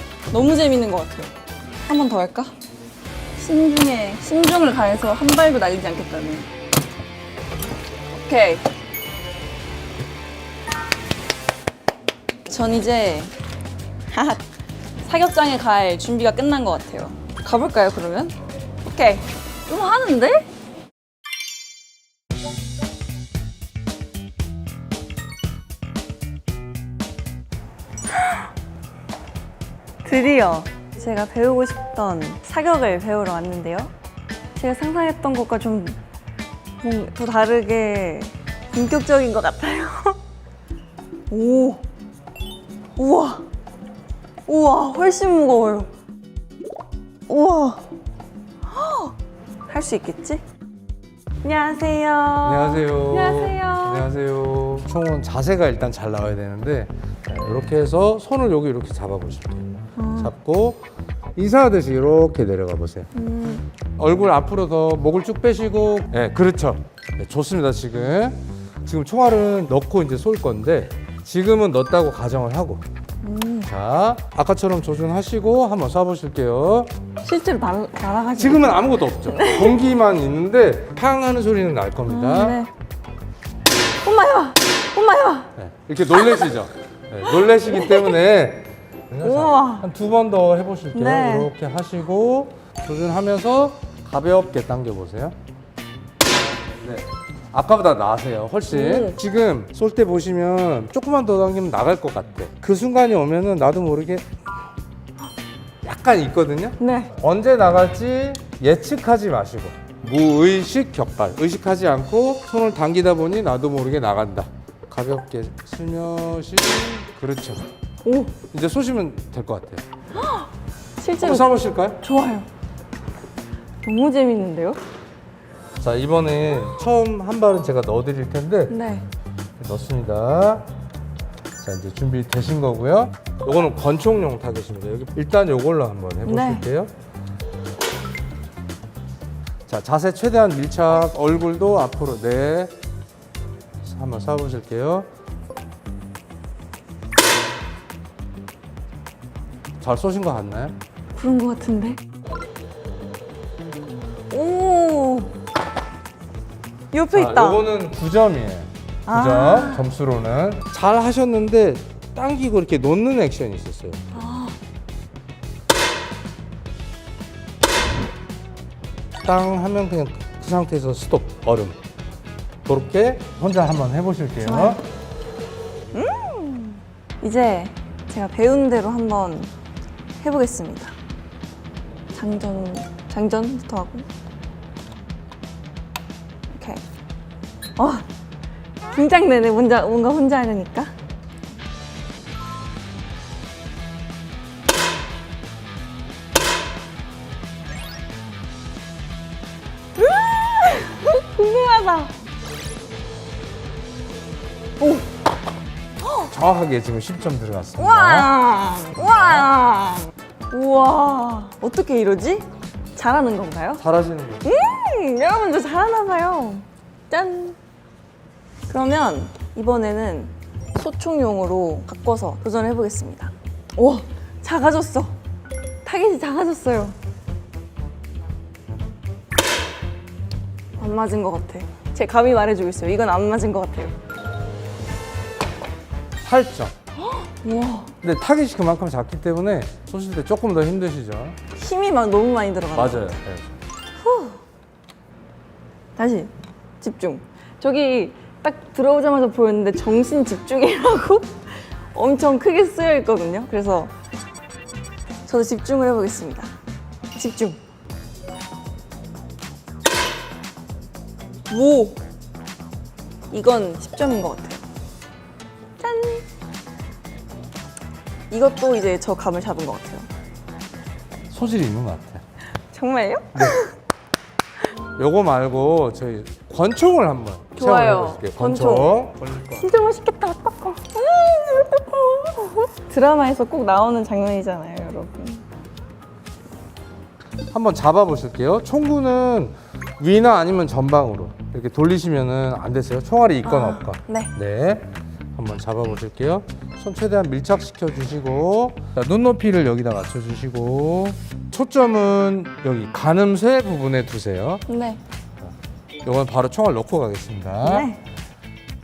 너무 재밌는 것 같아요. 한 번 더 할까? 신중에, 신중을 가해서 한 발도 날리지 않겠다는. 오케이. 전 이제 사격장에 갈 준비가 끝난 것 같아요. 가볼까요, 그러면? 오케이. 좀 하는데? 드디어 제가 배우고 싶던 사격을 배우러 왔는데요. 제가 상상했던 것과 좀 더 다르게 본격적인 것 같아요. 오, 우와, 우와, 훨씬 무거워요. 우와, 할 수 있겠지? 안녕하세요. 안녕하세요. 안녕하세요. 안녕하세요. 총은 자세가 일단 잘 나와야 되는데 자, 이렇게 해서 손을 여기 이렇게 잡아보실게요. 어. 잡고 인사하듯이 이렇게 내려가 보세요. 음. 얼굴 앞으로 더 목을 쭉 빼시고, 네, 그렇죠. 네, 좋습니다. 지금 지금 총알은 넣고 이제 쏠 건데 지금은 넣었다고 가정을 하고. 음. 자, 아까처럼 조준하시고 한번 쏴보실게요. 실제로 날, 날아가지 지금은 아무것도 없죠. 공기만 있는데 팡 하는 소리는 날 겁니다. 네. 엄마야! 엄마야! 네, 이렇게 놀래시죠? 네, 놀래시기 때문에 우와. 한 두 번 더 해보실게요. 네. 이렇게 하시고 조준하면서 가볍게 당겨보세요. 네. 아까보다 나으세요. 훨씬. 음. 지금 쏠 때 보시면 조금만 더 당기면 나갈 것 같아. 그 순간이 오면은 나도 모르게 약간 있거든요. 네. 언제 나갈지 예측하지 마시고 무의식 격발 의식하지 않고 손을 당기다 보니 나도 모르게 나간다 가볍게 슬며시 그렇죠 오, 이제 쏘시면 될 것 같아요. 실제로 한번 쏴보실까요? 좋아요. 너무 재밌는데요? 자 이번에 처음 한 발은 제가 넣어드릴 텐데 네. 넣습니다. 자 이제 준비 되신 거고요. 요거는 권총용 타겟입니다. 여기 일단 요걸로 한번 해보실게요. 자 자세 최대한 밀착 얼굴도 앞으로 네. 한번 쏴보실게요 잘 쏘신 거 같나요? 그런 것 같은데. 오, 옆에 자, 있다. 요거는 9점이에요 9점 아. 점수로는 잘 하셨는데 당기고 이렇게 놓는 액션이 있었어요 아, 땅 하면 그냥 그 상태에서 스톱 얼음 그렇게 혼자 한번 해보실게요 좋아요. 이제 제가 배운 대로 한번 해보겠습니다. 장전, 장전부터 하고. 오케이. 어, 긴장되네. 뭔가, 뭔가 혼자 하려니까. 으아! 궁금하다. 오, 정확하게 지금 10점 들어갔습니다 와! 와! 우와! 어떻게 이러지? 잘하는 건가요? 잘하시는 거 음, 여러분도 잘하나 봐요. 짠! 그러면 이번에는 소총용으로 바꿔서 도전해 보겠습니다. 와, 작아졌어. 타겟이 작아졌어요. 안 맞은 것 같아. 제 감이 말해주고 있어요. 이건 안 맞은 것 같아요. 8점 우와, 근데 타겟이 그만큼 작기 때문에 쏘실 때 조금 더 힘드시죠 힘이 막 너무 많이 들어가요. 맞아요 네. 다시 집중. 저기 딱 들어오자마자 보였는데 정신 집중이라고 엄청 크게 쓰여 있거든요. 그래서 저도 집중을 해보겠습니다. 집중. 오! 이건 10점인 것 같아요. 이것도 이제 저 감을 잡은 것 같아요. 소질이 있는 것 같아요 정말요? 요거 말고 저희 권총을 한번 좋아요. 체험해 보실게요 권총. 권총 진짜 맛있겠다. 아빠꺼. 음, 드라마에서 꼭 나오는 장면이잖아요, 여러분. 한번 잡아 보실게요 총구는 위나 아니면 전방으로 이렇게 돌리시면은 안 됐어요. 총알이 있거나 아, 없까. 네. 네. 한번 잡아보실게요. 손 최대한 밀착시켜 주시고 자, 눈높이를 여기다 맞춰 주시고 초점은 여기 가늠쇠 부분에 두세요. 네. 이건 바로 총알 넣고 가겠습니다. 네.